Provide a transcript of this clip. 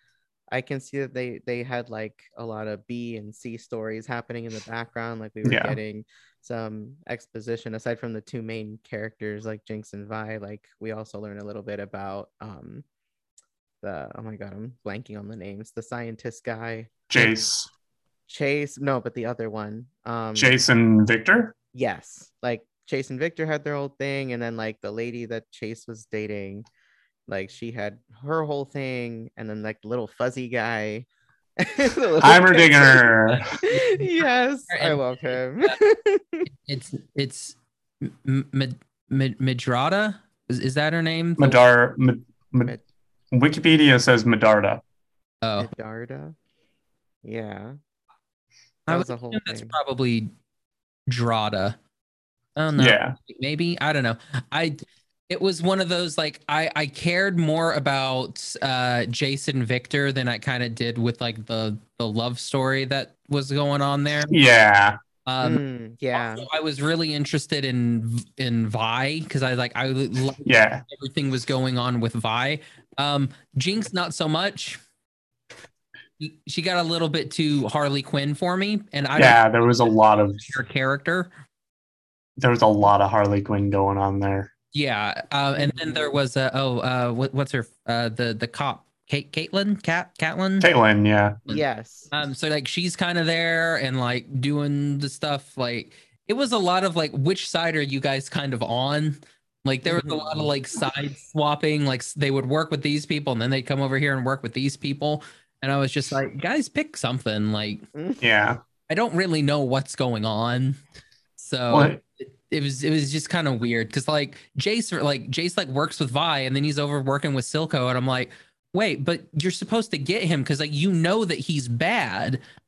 I can see that they they had like a lot of B and C stories happening in the background. Like we were Yeah. getting some exposition aside from the two main characters like Jinx and Vi. Like we also learn a little bit about um the oh my god, I'm blanking on the names. The scientist guy, Jace, Chase. No, but the other one. Um, Jason, Victor. Yes. Like Chase and Victor had their old thing. And then like the lady that Chase was dating, like she had her whole thing. And then like little fuzzy guy. I'm her digger. yes. I And- love him. It's it's M- M- M- Midrata. Is, is that her name? Madar. Mad, Mad, Wikipedia says Medarda. Oh, Medarda. Yeah. I That would was a whole assume that's thing. probably Drata. I don't know. Yeah. maybe i don't know i it was one of those like i i cared more about uh jason victor than i kind of did with like the the love story that was going on there Yeah. um Mm, yeah. also, i was really interested in in vi because i like i liked Yeah. everything was going on with vi um jinx not so much She- she got a little bit too harley quinn for me and i Yeah. There was a lot of liked her character there was a lot of Harley Quinn going on there. Yeah, uh, and then there was uh, oh uh, what, what's her uh, the the cop Kate Caitlin Cat Catlin. Caitlin, yeah. Yes. Um, so like she's kind of there and like doing the stuff. Like it was a lot of like which side are you guys kind of on? Like there was a lot of like side swapping. Like s- they would work with these people and then they'd come over here and work with these people. And I was just like, guys, pick something. Like Yeah. I don't really know what's going on. So Well, it was it was just kind of weird because like Jace like Jace like works with Vi and then he's over working with Silco and I'm like wait but you're supposed to get him because like you know that he's bad